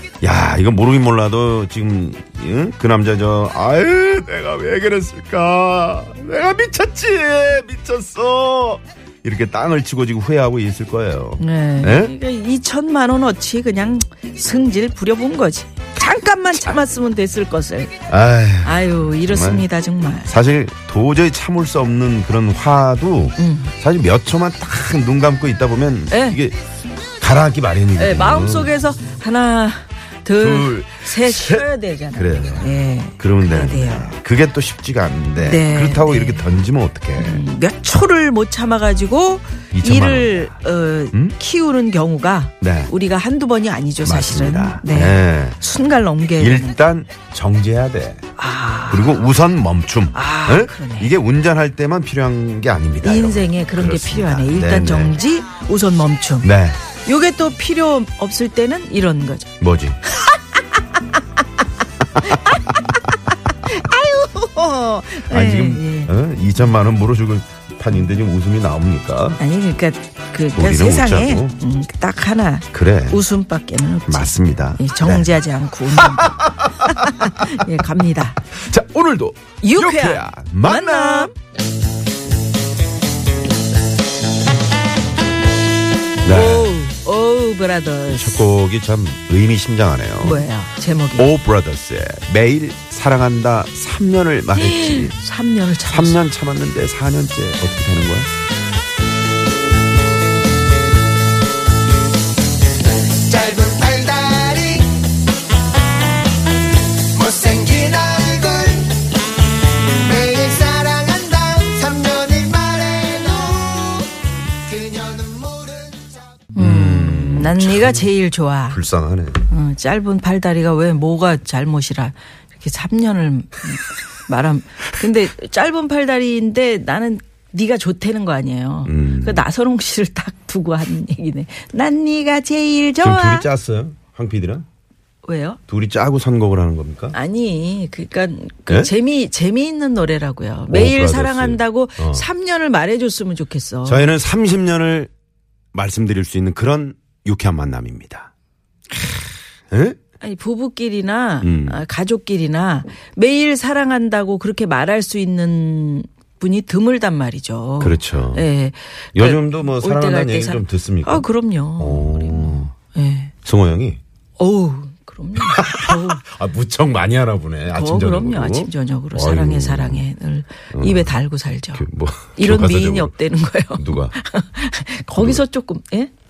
야, 이건 모르긴 몰라도 지금 응? 그 남자 저 아유 내가 왜 그랬을까? 내가 미쳤지, 미쳤어. 이렇게 땅을 치고 지금 후회하고 있을 거예요. 네. 예? 그러니까 2천만 원 어치 그냥 승질 부려본 거지. 잠깐만 참았으면 됐을 것을. 아휴, 아유 이렇습니다 정말. 사실 도저히 참을 수 없는 그런 화도 사실 몇 초만 딱 눈 감고 있다 보면 음. 예. 이게 가라앉기 마련이거든요. 예, 마음속에서 하나 둘, 둘셋 쉬어야 되잖아. 그래요. 예. 그러면 그래야 되는데 돼요. 그게 또 쉽지가 않은데 네, 그렇다고 네. 이렇게 던지면 어떡해. 몇 그러니까 초를 못 참아가지고 2천만 음? 이를 어, 키우는 경우가 네. 우리가 한두 번이 아니죠 사실은. 맞습니다. 네. 네. 순간 넘겨야 되는. 일단 정지해야 돼. 아, 그리고 우선 멈춤. 아, 응? 그러네. 이게 운전할 때만 필요한 게 아닙니다. 인생에 여러분. 그런 그렇습니다. 게 필요하네. 일단 네네. 정지, 우선 멈춤. 네, 요게 또 필요 없을 때는 이런 거죠. 뭐지? 호호. 아니 예, 지금 예. 어? 2천만 원 물어주고 판인데 지금 웃음이 나옵니까? 아니 그러니까 그 우리는 세상에 웃자고. 음, 딱 하나 그래. 웃음밖에는 없지. 맞습니다. 예, 정지하지 않고 웃는 거. 예, 갑니다. 네. 자, 오늘도 유쾌한 유쾌한 만남. 만남. 네. 오우, 오우 브라더스. 첫 곡이 참 의미심장하네요. 뭐예요? 제목이. 오 브라더스의 매일 사랑한다 3년을 말했지. 네. 3년을 참. 3년 참았는데 4년째 어떻게 되는 거야? 짧은 팔다리 못생긴 얼굴 매일 사랑한다 3년을 말해도 그녀는 모른 척 난 네가 제일 좋아. 불쌍하네. 어, 짧은 팔다리가 왜 뭐가 잘못이라 이렇게 3년을 말함. 근데 짧은 팔다리인데 나는 네가 좋다는 거 아니에요. 음. 그 나선홍 씨를 딱 두고 한 얘기네. 난 네가 제일 지금 좋아. 둘이 짰어요? 황 PD랑? 왜요? 둘이 짜고 선곡을 하는 겁니까? 아니, 그러니까 그 예? 재미 재미있는 노래라고요. 매일 브라더스. 사랑한다고 어. 3년을 말해줬으면 좋겠어. 저희는 30년을 말씀드릴 수 있는 그런 유쾌한 만남입니다. 에? 아니 부부끼리나 음. 아, 가족끼리나 매일 사랑한다고 그렇게 말할 수 있는 분이 드물단 말이죠. 그렇죠. 예. 요즘도 뭐 올 사랑한다는 때갈 얘기 때 좀 어. 사랑- 듣습니까? 아 그럼요. 오. 예. 성호 형이 어우, 그럼요. 어우, 아 무척 많이 알아보네 어, 아침 저녁으로. 그럼요. 아침 저녁으로 아이고. 사랑해 사랑해 늘 입에 달고 살죠. 그, 뭐 이런 교과서적으로. 미인이 없다는 거예요. 누가 거기서 조금 예?